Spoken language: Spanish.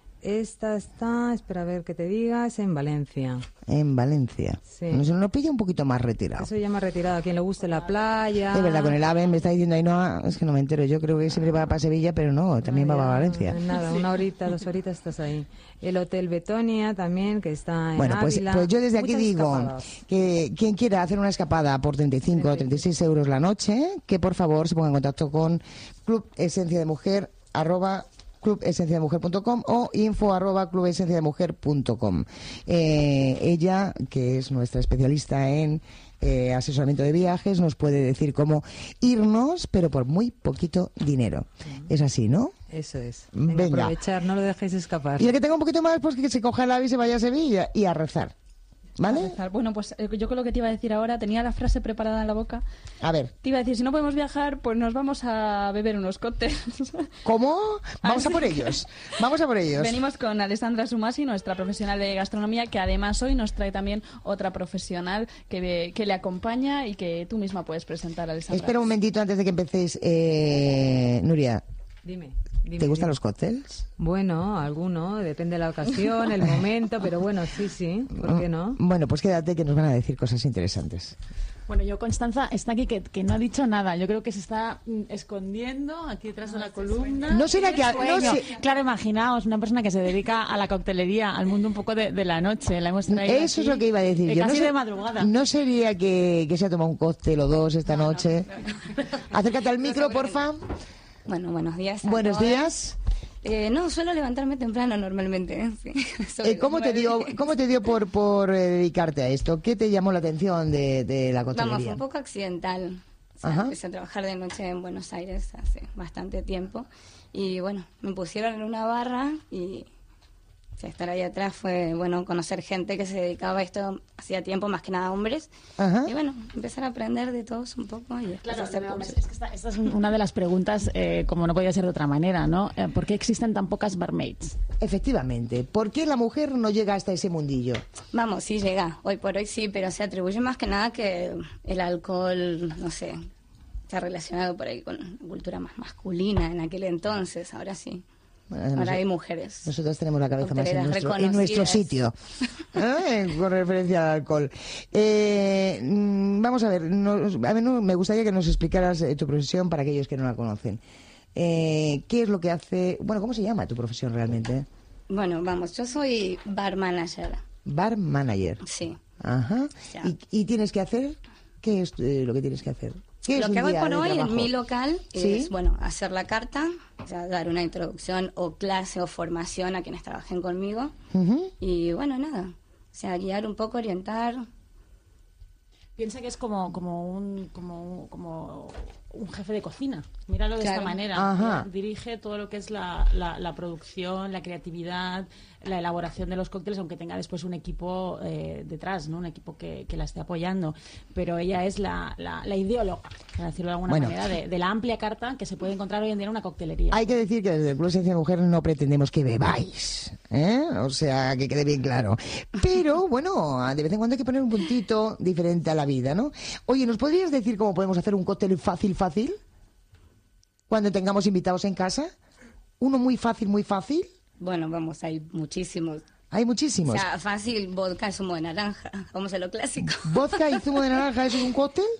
Esta está, espera a ver que te diga, es en Valencia. En Valencia. Sí. Nos, nos pilla un poquito más retirado. Eso ya más retirado, a quien le guste la playa. De verdad, con el AVE me está diciendo Ainhoa, es que no me entero, yo creo que siempre va para Sevilla, pero no, también va para Valencia. Nada, una horita, dos horitas estás ahí. El Hotel Betonia también, que está en Bueno, pues, Ávila. pues yo desde aquí Muchas digo escapadas. que quien quiera hacer una escapada por 35 o 36 euros la noche, que por favor se ponga en contacto con Club Esencia de Mujer, arroba clubesenciademujer.com o info arroba clubesenciademujer.com. Eh, ella, que es nuestra especialista en eh, asesoramiento de viajes, nos puede decir cómo irnos, pero por muy poquito dinero. Es así, ¿no? Eso es. Venga, Venga. aprovechar, no lo dejéis escapar. Y el que tenga un poquito más, pues que se coja el ave y se vaya a Sevilla y a rezar. ¿Vale? Bueno, pues eh, yo con lo que te iba a decir ahora, tenía la frase preparada en la boca. A ver, Te iba a decir, si no podemos viajar, pues nos vamos a beber unos cócteles. ¿cómo? Vamos a por que- ellos. Vamos a por ellos. Venimos con Alessandra Sumasi, nuestra profesional de gastronomía, que además hoy nos trae también otra profesional que, que le acompaña y que tú misma puedes presentar, Alessandra. Espera un momentito antes de que empecéis. Eh, Nuria, Dime. Dime, ¿te gustan dime. los cócteles? Bueno, alguno, depende de la ocasión, el momento, pero bueno, sí, sí, ¿por qué no? Bueno, pues quédate que nos van a decir cosas interesantes. Bueno, yo, Constanza, está aquí que, que no ha dicho nada. Yo creo que se está mm, escondiendo aquí detrás de la columna. No será que... no sé- Claro, imaginaos, una persona que se dedica a la coctelería, al mundo un poco de, de la noche. La hemos traído Eso es aquí, lo que iba a decir eh, yo. Casi no sé- de madrugada. ¿No sería que, que se ha tomado un cóctel o dos esta noche? Acércate al micro, porfa. Bueno, buenos días. a Buenos todas. días. Eh, no, suelo levantarme temprano normalmente. ¿eh? Sí. Eh, ¿cómo, te dio, ¿Cómo te dio por, por eh, dedicarte a esto? ¿Qué te llamó la atención de, de la Vamos, fue un poco accidental. O sea, Ajá. empecé a trabajar de noche en Buenos Aires hace bastante tiempo. Y bueno, me pusieron en una barra y o sea, estar ahí atrás fue, bueno, conocer gente que se dedicaba a esto hacía tiempo, más que nada hombres. Ajá. Y bueno, empezar a aprender de todos un poco y Claro, hacer no, cursos. es que esta, esta es una de las preguntas, eh, como no podía ser de otra manera, ¿no? Eh, ¿Por qué existen tan pocas barmaids? Efectivamente. ¿Por qué la mujer no llega hasta ese mundillo? Vamos, sí llega. Hoy por hoy sí, pero se atribuye más que nada que el alcohol, no sé, está relacionado por ahí con la cultura más masculina en aquel entonces. Ahora sí. Ahora nosotros- hay mujeres. Nosotros tenemos la cabeza más en nuestro, en nuestro sitio, ¿eh? con referencia al alcohol. Eh, mm, vamos a ver, nos- a mí me gustaría que nos explicaras eh, tu profesión para aquellos que no la conocen. Eh, ¿Qué es lo que hace? Bueno, ¿cómo se llama tu profesión realmente? Bueno, vamos, yo soy bar manager. Bar manager. Sí. Ajá. Ya. ¿Y, y tienes que hacer? ¿Qué es eh, lo que tienes que hacer? ¿Qué es Lo un que hago por hoy en mi local ¿Sí? es, bueno, hacer la carta, o sea, dar una introducción o clase o formación a quienes trabajen conmigo. Y bueno, nada. O sea, guiar un poco, orientar. Piensa que es como, como, un, como, como un jefe de cocina. Míralo de esta manera. Ajá. Dirige todo lo que es la, la, la producción, la creatividad, la elaboración de los cócteles, aunque tenga después un equipo eh, detrás, ¿no? un equipo que, que la esté apoyando. Pero ella es la, la, la ideóloga, para decirlo de alguna Bueno. manera, de, de la amplia carta que se puede encontrar hoy en día en una coctelería. Hay que decir que desde el Club Esencia de Mujer no pretendemos que bebáis, ¿eh? O sea, que quede bien claro. Pero, bueno, de vez en cuando hay que poner un puntito diferente a la vida, ¿no? Oye, ¿nos podrías decir cómo podemos hacer un cóctel fácil, fácil? Cuando tengamos invitados en casa. Uno muy fácil, muy fácil. Bueno, vamos, hay muchísimos. Hay O muchísimos. sea, fácil, vodka, zumo de naranja. Vamos a lo clásico. ¿Vodka y zumo de naranja es un cóctel?